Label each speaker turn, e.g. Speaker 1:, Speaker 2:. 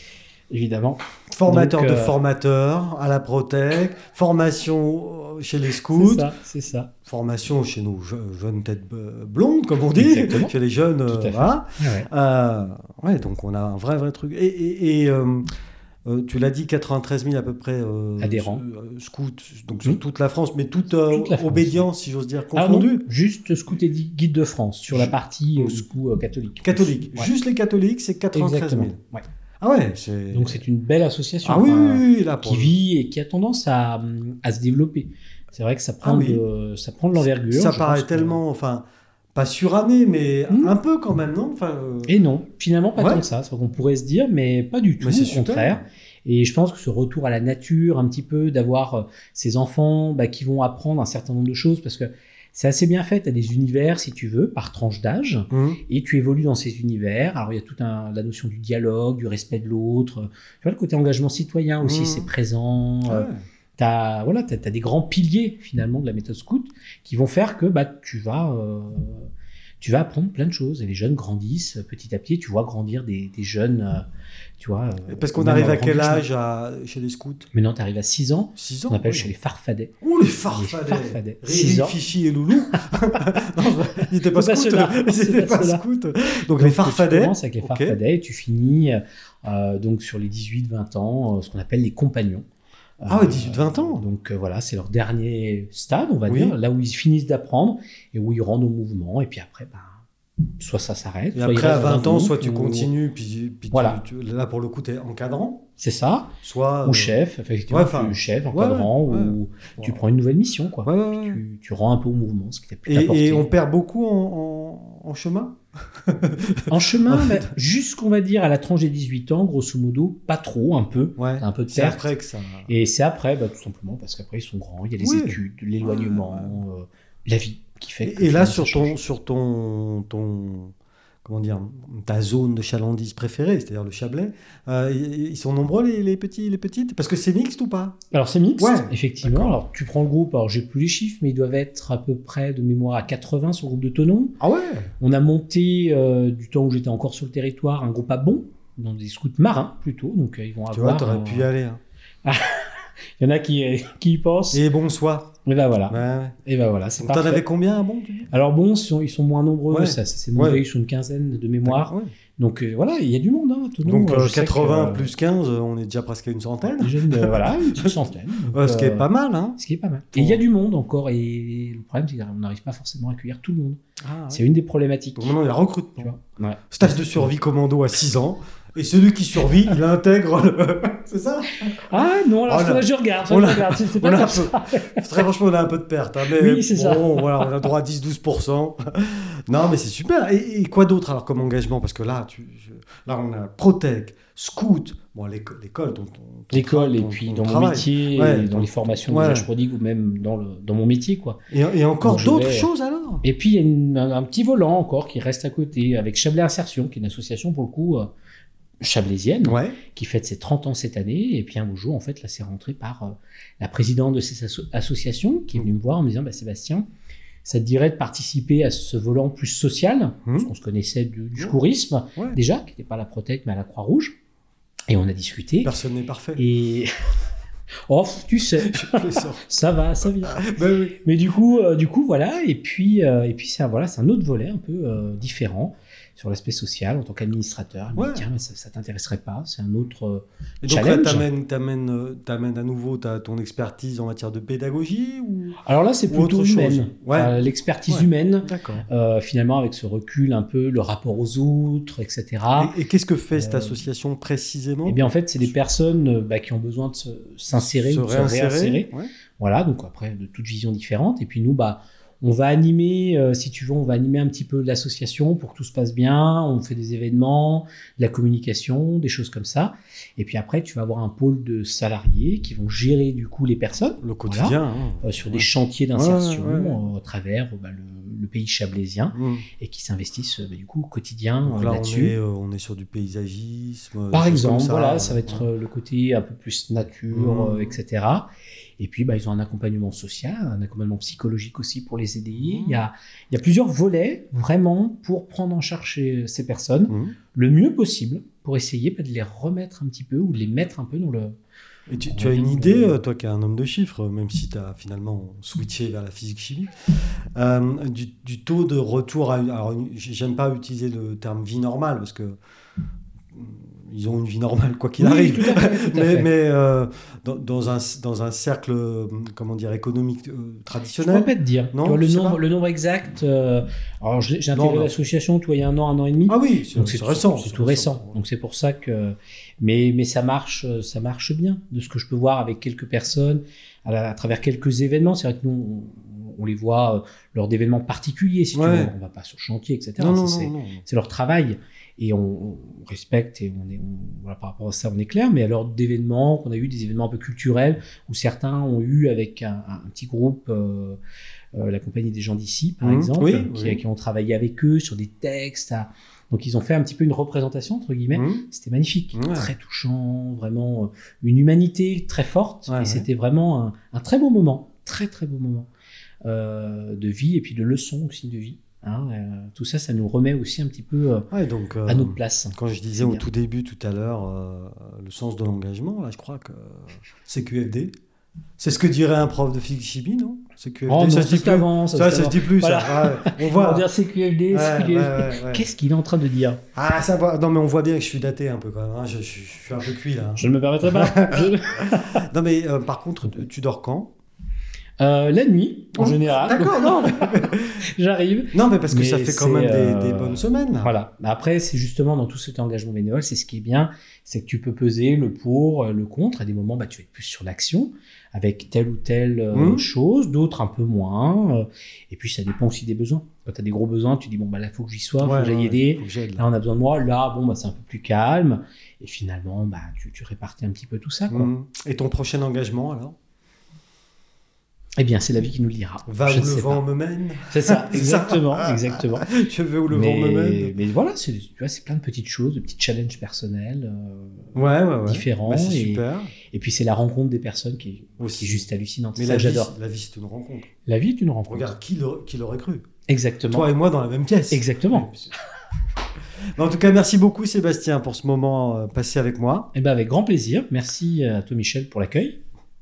Speaker 1: évidemment.
Speaker 2: Formateur
Speaker 1: Donc,
Speaker 2: de
Speaker 1: euh,
Speaker 2: formateurs à la Protec, formation euh, chez les
Speaker 1: C'est
Speaker 2: scouts,
Speaker 1: ça, c'est ça.
Speaker 2: formation chez nos je- jeunes têtes euh, blondes, comme on dit,
Speaker 1: Exactement.
Speaker 2: chez les jeunes.
Speaker 1: Tout
Speaker 2: euh,
Speaker 1: à fait.
Speaker 2: voilà.
Speaker 1: Ah Ouais.
Speaker 2: Euh, ouais, donc on a un vrai, vrai truc. Et, et- et, euh, euh, tu l'as dit, 93 000 à peu près euh,
Speaker 1: Adhérents.
Speaker 2: euh, scouts, donc sur
Speaker 1: Mhm.
Speaker 2: toute la France, mais toute, euh,
Speaker 1: Toute la France,
Speaker 2: obédience, si j'ose dire,
Speaker 1: Ah non,
Speaker 2: confondue.
Speaker 1: juste Scout et Di- Guide de France, sur la
Speaker 2: Ju-
Speaker 1: partie
Speaker 2: Mm.
Speaker 1: euh, scout euh, catholique.
Speaker 2: Catholiques,
Speaker 1: Ouais,
Speaker 2: juste les catholiques, c'est 93 000.
Speaker 1: Exactement. Ouais.
Speaker 2: Ah ouais, c'est.
Speaker 1: Donc c'est une belle association
Speaker 2: Ah oui,
Speaker 1: enfin,
Speaker 2: oui, oui, là, pour
Speaker 1: qui
Speaker 2: le-
Speaker 1: vit et qui a tendance à, hum, à se développer. C'est vrai que ça prend,
Speaker 2: Ah oui.
Speaker 1: de, ça prend de l'envergure.
Speaker 2: Ça
Speaker 1: je
Speaker 2: paraît
Speaker 1: pense que-
Speaker 2: tellement, enfin, pas suranné, mais
Speaker 1: Mm.
Speaker 2: un peu quand même, non enfin, euh,
Speaker 1: Et non, finalement pas
Speaker 2: Ouais.
Speaker 1: tant que ça. On pourrait se dire, mais pas du tout.
Speaker 2: Mais c'est
Speaker 1: au
Speaker 2: super.
Speaker 1: contraire. Et je pense que ce retour à la nature, un petit peu, d'avoir euh, ces enfants bah, qui vont apprendre un certain nombre de choses, parce que c'est assez bien fait. Tu as des univers, si tu veux, par tranche d'âge,
Speaker 2: Mm.
Speaker 1: et tu évolues dans ces univers. Alors il y a toute un- la notion du dialogue, du respect de l'autre. Tu vois, le côté engagement citoyen aussi,
Speaker 2: Mhm.
Speaker 1: c'est présent.
Speaker 2: Ouais.
Speaker 1: Euh, T'as voilà, t'as, t'as des grands piliers finalement de la méthode scout qui vont faire que bah tu vas euh, tu vas apprendre plein de choses. Et les jeunes grandissent euh, petit à petit. Tu vois grandir des, des jeunes, euh, tu vois. euh,
Speaker 2: Parce qu'on
Speaker 1: même
Speaker 2: arrive
Speaker 1: en
Speaker 2: à quel
Speaker 1: grandissant.
Speaker 2: âge à- chez les scouts
Speaker 1: Maintenant, tu arrives à 6 ans.
Speaker 2: 6 ans
Speaker 1: On appelle
Speaker 2: oui.
Speaker 1: chez les farfadets.
Speaker 2: Ouh, les
Speaker 1: Les
Speaker 2: farfadets
Speaker 1: farfadets.
Speaker 2: Riri,
Speaker 1: Six ans.
Speaker 2: Fifi et Loulou Non, Ils n'étaient pas
Speaker 1: C'est pas
Speaker 2: scouts.
Speaker 1: ceux-là.
Speaker 2: Ils
Speaker 1: C'est
Speaker 2: n'étaient
Speaker 1: pas
Speaker 2: pas
Speaker 1: ceux-là.
Speaker 2: scouts. Donc les
Speaker 1: Tu
Speaker 2: farfadets
Speaker 1: commences avec les
Speaker 2: ok.
Speaker 1: farfadets et tu finis euh, donc sur les 18-20 ans, euh, ce qu'on appelle les compagnons.
Speaker 2: Ah ouais, 18-20 ans.
Speaker 1: Donc euh, voilà, c'est leur dernier stade, on va
Speaker 2: Oui.
Speaker 1: dire, là où ils finissent d'apprendre et où ils rendent au mouvement. Et puis après, ben, soit ça s'arrête.
Speaker 2: Et
Speaker 1: soit ils
Speaker 2: après, à
Speaker 1: restent dans un
Speaker 2: 20 ans, soit
Speaker 1: groupe,
Speaker 2: tu
Speaker 1: ou-
Speaker 2: continues, puis, puis tu-
Speaker 1: Voilà.
Speaker 2: tu- là, pour le coup, tu es encadrant,
Speaker 1: C'est ça.
Speaker 2: soit...
Speaker 1: Ou
Speaker 2: euh,
Speaker 1: chef, effectivement,
Speaker 2: ouais, enfin,
Speaker 1: tu chef,
Speaker 2: ouais,
Speaker 1: encadrant,
Speaker 2: ouais,
Speaker 1: ou tu
Speaker 2: ouais.
Speaker 1: prends une nouvelle mission, quoi.
Speaker 2: Ouais, ouais, ouais.
Speaker 1: Tu, tu rends un peu au mouvement ce qui t'a pu
Speaker 2: Et, et
Speaker 1: t'apporter.
Speaker 2: on perd beaucoup en, en- en chemin
Speaker 1: En chemin, ben, jusqu'on va dire à la tranche des 18 ans, grosso modo, pas trop, un peu.
Speaker 2: Ouais.
Speaker 1: T'as un peu de
Speaker 2: C'est
Speaker 1: perte.
Speaker 2: après que ça...
Speaker 1: Et c'est après, bah, tout simplement, parce qu'après, ils sont grands, il y a les
Speaker 2: Oui.
Speaker 1: études, l'éloignement, euh, la vie qui fait que
Speaker 2: Et, et là,
Speaker 1: ça
Speaker 2: sur ton,
Speaker 1: change.
Speaker 2: sur ton, ton, comment dire, ta zone de chalandise préférée, c'est-à-dire le Chablais, euh, ils ils sont nombreux les, les petits, les petites, parce que c'est mixte ou pas
Speaker 1: Alors, c'est mixte,
Speaker 2: Ouais,
Speaker 1: effectivement.
Speaker 2: d'accord.
Speaker 1: Alors, tu prends le groupe, alors j'ai plus les chiffres, mais ils doivent être à peu près de mémoire à 80 sur le groupe de Tonon.
Speaker 2: Ah ouais
Speaker 1: On a monté, euh, du temps où j'étais encore sur le territoire, un groupe à bon, dans des scouts marins plutôt. Donc, euh, ils vont
Speaker 2: Tu vois,
Speaker 1: avoir.
Speaker 2: t'aurais
Speaker 1: euh,
Speaker 2: pu y aller. hein.
Speaker 1: Il y en a qui, euh, qui y pensent. Et,
Speaker 2: Et bon soir.
Speaker 1: ben voilà.
Speaker 2: Ouais, ouais.
Speaker 1: Et ben voilà, c'est
Speaker 2: Donc, T'en
Speaker 1: parfait.
Speaker 2: avais combien bon tu dis
Speaker 1: Alors, bon, ils sont, ils sont moins nombreux,
Speaker 2: Ouais.
Speaker 1: ça, ça c'est monté
Speaker 2: Ouais.
Speaker 1: sur une quinzaine de mémoire.
Speaker 2: Ouais.
Speaker 1: Donc, euh, voilà, il y a du monde, hein, Thonon.
Speaker 2: Donc
Speaker 1: Euh,
Speaker 2: euh,
Speaker 1: je sais que,
Speaker 2: 80
Speaker 1: euh,
Speaker 2: plus 15, euh, on est déjà presque à une centaine.
Speaker 1: Des jeunes de- voilà, une petite centaine. Donc,
Speaker 2: Euh, ce qui
Speaker 1: euh,
Speaker 2: est pas mal, hein
Speaker 1: Ce qui est pas mal. Et il y a du monde encore, et le problème, c'est qu'on n'arrive pas forcément à accueillir tout le monde. C'est une des problématiques.
Speaker 2: Ah Donc maintenant, il y a recrutement.
Speaker 1: Tu vois. Ouais.
Speaker 2: Stage de survie commando à 6 ans. Et celui qui survit, il intègre le... C'est ça
Speaker 1: Ah non, alors
Speaker 2: Oh là.
Speaker 1: faudrait que je regarde, faudrait
Speaker 2: On
Speaker 1: que
Speaker 2: a-
Speaker 1: je regarde, c'est- c'est
Speaker 2: on
Speaker 1: pas
Speaker 2: a
Speaker 1: comme
Speaker 2: un peu-
Speaker 1: ça.
Speaker 2: Très franchement, on a un peu de perte. hein, mais
Speaker 1: Oui, c'est
Speaker 2: bon,
Speaker 1: ça.
Speaker 2: voilà, on a droit à 10-12%. non, mais c'est super. Et, et quoi d'autre alors comme engagement Parce que là, tu, je- là on a Protec, Scout, bon, l'éco- l'école, ton, ton- ton
Speaker 1: L'école,
Speaker 2: tra-
Speaker 1: et
Speaker 2: ton-
Speaker 1: puis
Speaker 2: ton
Speaker 1: dans mon
Speaker 2: travail.
Speaker 1: métier,
Speaker 2: Ouais,
Speaker 1: et
Speaker 2: ton-
Speaker 1: dans les formations
Speaker 2: ouais.
Speaker 1: que je prodigue, ou même dans, le, dans mon métier, quoi.
Speaker 2: Et, et encore
Speaker 1: Donc, je
Speaker 2: d'autres
Speaker 1: vais-
Speaker 2: choses alors
Speaker 1: Et puis, il y a une- un, un petit volant encore qui reste à côté, avec Chablais Insertion, qui est une association, pour le coup, euh, chablaisienne,
Speaker 2: Ouais.
Speaker 1: qui fête ses 30 ans cette année. Et puis un beau jour, en fait, là, c'est rentré par euh, la présidente de cette asso- association qui est venue me voir en me disant bah, Sébastien, ça te dirait de participer à ce volant plus social
Speaker 2: Hmm.
Speaker 1: Parce qu'on se connaissait du, du
Speaker 2: Ouais.
Speaker 1: secourisme,
Speaker 2: Ouais.
Speaker 1: déjà, qui n'était pas à la Protec, mais à la Croix-Rouge. Et on a discuté.
Speaker 2: Personne n'est parfait.
Speaker 1: Et. Oh, tu sais,
Speaker 2: Je les sors.
Speaker 1: ça va, ça vient.
Speaker 2: Ben oui.
Speaker 1: Mais du coup, euh, du coup, voilà. Et puis, euh, et puis, c'est un, voilà, c'est un autre volet un peu euh, différent sur l'aspect social en tant qu'administrateur. Elle me dit,
Speaker 2: Ouais.
Speaker 1: Tiens, mais ça, ça t'intéresserait pas C'est un autre. euh,
Speaker 2: Et donc là,
Speaker 1: Challenge.
Speaker 2: t'amènes, t'amènes, euh, t'amènes à nouveau ta, ton expertise en matière de pédagogie ou...
Speaker 1: Alors là, c'est
Speaker 2: Ou
Speaker 1: plutôt
Speaker 2: autre chose.
Speaker 1: humaine.
Speaker 2: Ouais.
Speaker 1: Enfin, L'expertise
Speaker 2: Ouais.
Speaker 1: humaine,
Speaker 2: D'accord.
Speaker 1: euh, finalement, avec ce recul un peu, le rapport aux autres, etc.
Speaker 2: Et, et qu'est-ce que fait cette
Speaker 1: Euh,
Speaker 2: association précisément
Speaker 1: Et bien, en fait, c'est des personnes euh, bah, qui ont besoin de se- s'insérer,
Speaker 2: Se
Speaker 1: ou de se
Speaker 2: réinsérer,
Speaker 1: réinsérer.
Speaker 2: ouais.
Speaker 1: Voilà, donc après, de toutes visions différentes. Et puis nous, bah, on va animer, euh, si tu veux, on va animer un petit peu l'association pour que tout se passe bien. On fait des événements, de la communication, des choses comme ça. Et puis après, tu vas avoir un pôle de salariés qui vont gérer du coup les personnes.
Speaker 2: Le quotidien. hein.
Speaker 1: euh, sur des
Speaker 2: Ouais.
Speaker 1: chantiers d'insertion
Speaker 2: Ouais, ouais, ouais, ouais.
Speaker 1: euh, à travers euh, bah, le, le pays chablaisien
Speaker 2: Mm.
Speaker 1: et qui s'investissent euh, bah, du coup au quotidien
Speaker 2: Donc
Speaker 1: euh,
Speaker 2: là, on
Speaker 1: là-dessus.
Speaker 2: est, euh, on est sur du paysagisme. euh,
Speaker 1: Par
Speaker 2: des choses
Speaker 1: exemple,
Speaker 2: comme
Speaker 1: voilà, ça va être euh, le côté un peu plus nature,
Speaker 2: Mhm.
Speaker 1: euh, etc. Et puis, bah, ils ont un accompagnement social, un accompagnement psychologique aussi pour les aider.
Speaker 2: Mmh.
Speaker 1: Il, y a, il y a plusieurs volets vraiment pour prendre en charge chez- ces personnes
Speaker 2: Mhm.
Speaker 1: le mieux possible pour essayer bah, de les remettre un petit peu ou de les mettre un peu dans le.
Speaker 2: Et tu,
Speaker 1: On
Speaker 2: tu as
Speaker 1: va
Speaker 2: une
Speaker 1: dire
Speaker 2: idée,
Speaker 1: que-
Speaker 2: euh, toi qui es un homme de chiffres, même si tu as finalement switché vers la physique chimie, euh, du, du taux de retour à. Alors, une- j'aime pas utiliser le terme vie normale parce que. mm, Ils ont une vie normale, quoi qu'il
Speaker 1: Oui,
Speaker 2: arrive.
Speaker 1: tout à fait, tout à
Speaker 2: mais
Speaker 1: fait.
Speaker 2: mais, euh, dans, dans un, dans un cercle, euh, comment dire, économique euh,
Speaker 1: Je ne
Speaker 2: traditionnel.
Speaker 1: pourrais pas te dire.
Speaker 2: Non,
Speaker 1: Tu vois, le,
Speaker 2: je sais
Speaker 1: nombre,
Speaker 2: pas.
Speaker 1: le nombre exact. euh, alors, je l'ai- j'ai
Speaker 2: Non,
Speaker 1: intégré
Speaker 2: non.
Speaker 1: l'association, tu vois, il y a un an, un an et demi.
Speaker 2: Ah oui, c'est
Speaker 1: Donc c'est
Speaker 2: c'est récent.
Speaker 1: C'est tout récent. Donc c'est pour ça que. Mais, mais ça, marche, euh, ça marche bien, de ce que je peux voir avec quelques personnes, à, la- à travers quelques événements. C'est vrai que nous, on, on les voit euh, lors d'événements particuliers, si
Speaker 2: Ouais.
Speaker 1: tu veux. On va pas sur chantier, etc.
Speaker 2: Non, non,
Speaker 1: Ça, c'est-
Speaker 2: non, non.
Speaker 1: c'est leur travail. Et on, on respecte et on est, on- voilà, par rapport à ça, on est clair. Mais alors d'événements, qu'on a eu des événements un peu culturels, où certains ont eu avec un, un petit groupe, euh, euh, la compagnie des gens d'ici, par
Speaker 2: Mhm.
Speaker 1: exemple,
Speaker 2: Oui,
Speaker 1: qui,
Speaker 2: oui.
Speaker 1: qui ont travaillé avec eux sur des textes. à- Donc ils ont fait un petit peu une représentation, entre guillemets.
Speaker 2: Hum,
Speaker 1: C'était magnifique,
Speaker 2: Ouais.
Speaker 1: très touchant, vraiment euh, une humanité très forte.
Speaker 2: Ouais,
Speaker 1: et
Speaker 2: ouais.
Speaker 1: c'était vraiment un, un très beau moment, très très beau moment euh, de vie et puis de leçons aussi de vie. Hein, euh, tout ça, ça nous remet aussi un petit peu euh,
Speaker 2: Ouais, donc, euh,
Speaker 1: à notre place.
Speaker 2: Quand je
Speaker 1: C'est
Speaker 2: disais au
Speaker 1: bien.
Speaker 2: tout début, tout à l'heure, euh, le sens de l'engagement, là, je crois que c'est QFD. C'est ce que dirait un prof de physique chimie, non C'est QFD,
Speaker 1: Oh non,
Speaker 2: ça
Speaker 1: ça,
Speaker 2: se dit
Speaker 1: c'était
Speaker 2: plus.
Speaker 1: avant, ça,
Speaker 2: Ça,
Speaker 1: c'était
Speaker 2: ça se dit plus, ça. Ouais, on
Speaker 1: avant. On va
Speaker 2: voit.
Speaker 1: dire CQFD,
Speaker 2: Ouais,
Speaker 1: CQFD.
Speaker 2: ouais, ouais, ouais.
Speaker 1: Qu'est-ce qu'il est en train de dire
Speaker 2: Ah, ça va. Non, mais on voit bien que je suis daté un peu quand même. hein. Je, je- je suis un peu cuit là. hein.
Speaker 1: Je ne me permettrai pas. Je-
Speaker 2: Non, mais euh, par contre, tu tu dors quand
Speaker 1: Euh, la nuit, en
Speaker 2: Oh,
Speaker 1: général,
Speaker 2: D'accord, non. mais-
Speaker 1: j'arrive.
Speaker 2: Non, mais parce que
Speaker 1: Mais
Speaker 2: ça fait quand
Speaker 1: c'est,
Speaker 2: même
Speaker 1: euh,
Speaker 2: des, des bonnes semaines. Là.
Speaker 1: Voilà. Bah, Après, c'est justement dans tout cet engagement bénévole, c'est ce qui est bien, c'est que tu peux peser le pour, euh, le contre. À des moments, bah, tu vas être plus sur l'action avec telle ou telle euh,
Speaker 2: Mhm.
Speaker 1: chose, d'autres un peu moins. euh, Et puis, ça dépend aussi des besoins. Quand tu as des gros besoins, tu dis, bon, bah, là, faut que j'y sois, faut
Speaker 2: Ouais,
Speaker 1: que j'aille
Speaker 2: ouais,
Speaker 1: aider. Ah,
Speaker 2: faut que j'aide, là.
Speaker 1: Là, on a besoin de moi. Là, bon, bah, c'est un peu plus calme. Et finalement, bah, tu, tu répartis un petit peu tout ça. Quoi.
Speaker 2: Mhm. Et ton prochain engagement alors
Speaker 1: Eh bien, c'est la vie qui nous le dira.
Speaker 2: Va
Speaker 1: Je
Speaker 2: où
Speaker 1: ne
Speaker 2: le
Speaker 1: sais
Speaker 2: vent
Speaker 1: pas.
Speaker 2: me mène
Speaker 1: C'est ça,
Speaker 2: C'est ça.
Speaker 1: exactement, exactement.
Speaker 2: Je vais où le vent me mène
Speaker 1: mais voilà, c'est tu vois, c'est plein de petites choses, de petits challenges personnels euh,
Speaker 2: Ouais, ouais, ouais.
Speaker 1: différents.
Speaker 2: Bah, c'est
Speaker 1: et,
Speaker 2: super.
Speaker 1: et puis c'est la rencontre des personnes qui, est- qui
Speaker 2: Aussi.
Speaker 1: est juste hallucinante.
Speaker 2: Mais
Speaker 1: ça,
Speaker 2: la vie,
Speaker 1: j'adore.
Speaker 2: la vie, c'est une rencontre.
Speaker 1: La vie est une rencontre.
Speaker 2: Regarde, qui l'aurait qui l'aurait cru
Speaker 1: Exactement.
Speaker 2: Toi et moi dans la même pièce.
Speaker 1: Exactement.
Speaker 2: Mais en tout cas, merci beaucoup Sébastien pour ce moment euh, passé avec moi.
Speaker 1: Et ben avec grand plaisir. Merci à toi, Michel, pour l'accueil.